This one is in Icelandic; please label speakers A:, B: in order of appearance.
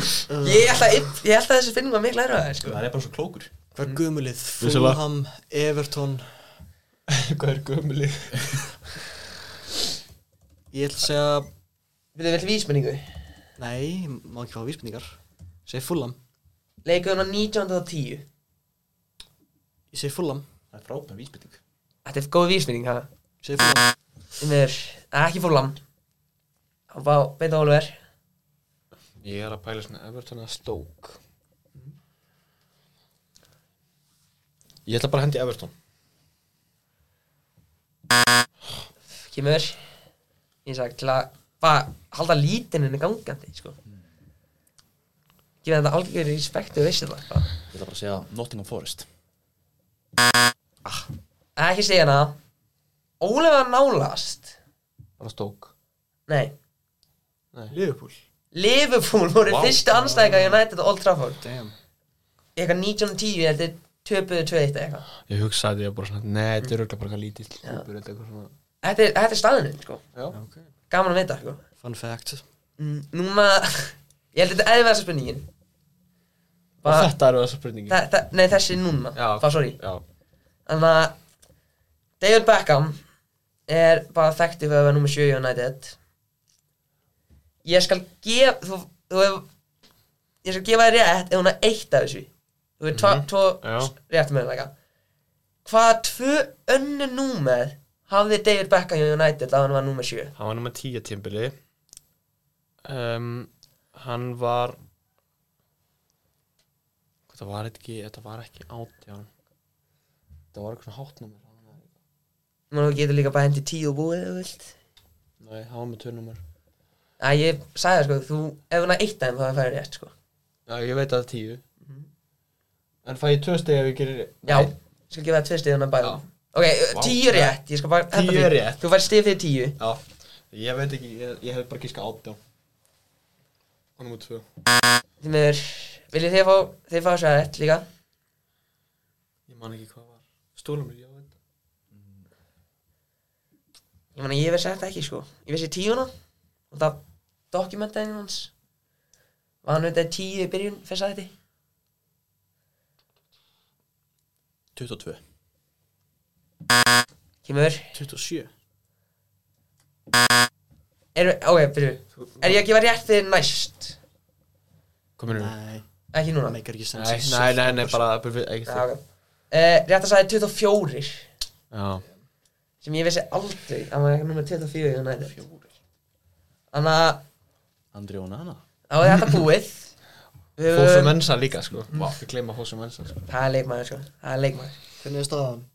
A: held að, ég held að þessi finning var miklu erfaðið, sko
B: Það er bara svo klókur
C: Hvað er gumulið?
D: Vissulega.
C: Fulham, Everton
D: hvað er gömulið
C: Ég ætla að segja,
A: Viltu vel vísmenningu?
C: nei, má ekki fá vísbendingar Segja Fulham,
A: Leikuðum á 1910
C: ég segi Fulham
B: Það er frábæð vísbytting
A: Þetta er góð vísmenning, það
C: Segja Fulham,
A: Sem er ekki fólam Hann var beint á Oliver
D: Ég er að pæla svona Everton að stók Ég ætla bara að hendi Everton
A: Kemur Ég sagði til að bara halda lítininu gangandi, sko Gefið þetta algjörðu respektu og vissi það bara.
B: Ég ætla bara að segja Nottingham Forest
A: Ekki segja hana Óli var nálast
D: Bara stók
A: Nei
C: Liverpool
A: Liverpool voru fyrstu anstæðingar United á Old Trafford
C: Damn
A: Eitthvað 1910 eða þetta töpuðu 2-1 eða eitthvað
D: Ég hugsaði ég bara svona Nei, þetta
A: Mm.
D: er auðvitað bara eitthvað lítill klúpur Þetta er eitthvað svona
A: Þetta er, þetta er staðinu sko.
D: Já
C: Ok
A: Gaman að vita sko.
C: Fun fact
A: Mm, Núna Ég held að þetta er eðverðsa spurningin
D: Og
A: Bara-
D: þetta eru þessar spurningi
A: þa- þa- Nei þessi núna
D: Já.
A: Fá sorry
D: Já
A: Þannig að David Beckham er bara þekktið fyrir að vera nummer 7 í United Ég skal gef þú, þú hef, ég skal gefa þér rétt ef hún er eitt af þessu þú er tvo, tvo
D: Já.
A: rétt með þetta Hvaða tvö önnu númer hafði David Beckham í United að hann var nummer 7
D: Hann var nummer 10 tímbili um, Hann var Þetta var ekki Þetta var ekki átján Þetta var eitthvað svona hátnúmer
A: Nú getur líka bara hendi 10 og búið ef þú vilt
D: Nei, hann var með törnúmer
A: Æ, ég sagði það sko, þú, ef hún er eitt af þeim þá er færið rétt sko
D: Já, ég veit að það er 10 En fæ ég tvö stegi ef ég gerir
A: Já, ég skal gefa það tvö hérna stið hann að bæða
D: Já.
A: Ok, tíu rétt, ég skal bara
D: Tíu
A: henda því.
D: rétt.
A: Þú fær stið fyrir tíu
D: Já, ég veit ekki, ég, ég hef bara gíska átján Og nummer tvö
A: Því miður, viljið þið fá, þið fá sér rétt líka
D: Ég man ekki hvað var Stólumur, já, veit
A: Ég meina, ég vissi þetta ekki sko Ég vissi tíuna Og það dokumentaði hans Var hann auðvitað tíu í byrjun, fyrst að þetta
B: 22
A: Kemur,
B: 27
A: er, ok, byrju Er ég að gefa rétt fyrir næst?
D: Kominu
C: Nei
A: Ekki núna
C: Það meikar ekki sens
D: Nei, nei, nei, nei, bara byrfið, ekki
A: Já, ok
D: þig
A: uh, Rétt að sagði 24
D: Já,
A: Sem ég vissi aldrei að maður er nummer 24 í United Þannig að
B: Andri og Nana
A: þá er þetta búið Við
D: Fósum
A: höfum-
D: mensa líka, sko Vá, ég gleyma fósum mensa, sko
A: Það er leikmaður sko, það er leikmaður
C: Hvernig er staðan?